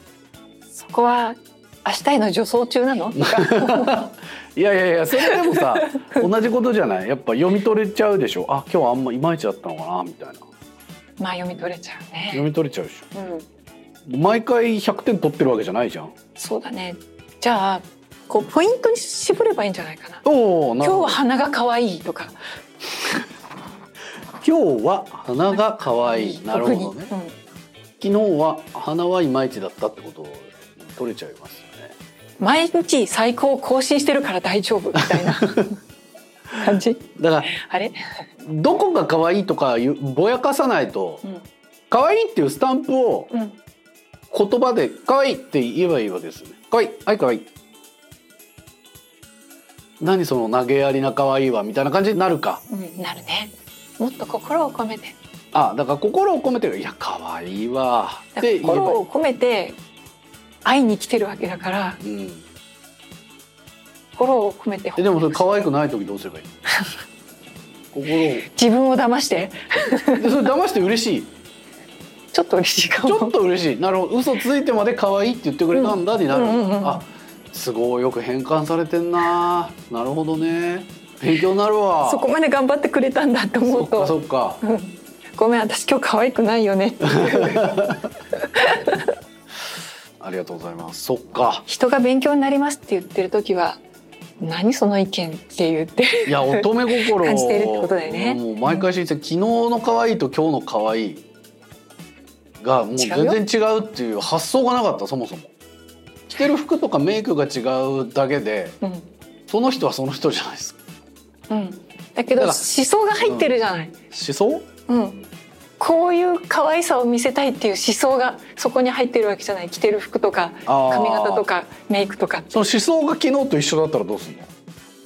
そこは明日への助走中なのとかいやいやいやそれでも さ同じことじゃないやっぱ読み取れちゃうでしょあ今日はあんまいまいちだったのかなみたいなまあ読み取れちゃうね読、み取れちゃうでしうん、ょ毎回100点取ってるわけじゃないじゃんそうだねじゃあこうポイントに絞ればいいんじゃないかなおおな今る日ほどは鼻が可愛いとか今日は花が可愛いなるほどね特にうん昨日は花はいまいちだったってことを取れちゃいますよね毎日最高を更新してるから大丈夫みたいな感じだからあれ、どこが可愛いとかいうぼやかさないとうん可愛いっていうスタンプをうん、言葉で可愛いって言えばいいわけですよね可愛いはい可愛い何その投げやりな可愛いわみたいな感じになるかうん、なるねもっと心を込めてあだから心を込めて「いや可愛いわ」って言え心ばいを込めて会いに来てるわけだからい、うん、心を込めてえでもそれ可愛くない時どうすれば いい心自分を騙してをでそれ騙して嬉 しいちょっと嬉しいかちょっもと嬉しいなるほど嘘ついてまで可愛いって言ってくれたんだになる、うんうんうんうんあすごいよく変換されてんななるほどね勉強になるわそこまで頑張ってくれたんだって思そうっかそとっかうんごめん私今日可愛くないよねありがとうございますそっか人が勉強になりますって言ってる時は何その意見って言っていや乙女心を感じてるってことだよねもう毎回知って昨日の可愛いと今日の可愛いがもう全然違うっていう発想がなかったそもそも着てる服とかメイクが違うだけでうん、その人はその人じゃないですかうん、だけどだから思想が入ってるじゃない、思想うん、こういう可愛さを見せたいっていう思想がそこに入ってるわけじゃない着てる服とかあー髪型とかメイクとか その思想が昨日と一緒だったらどうするの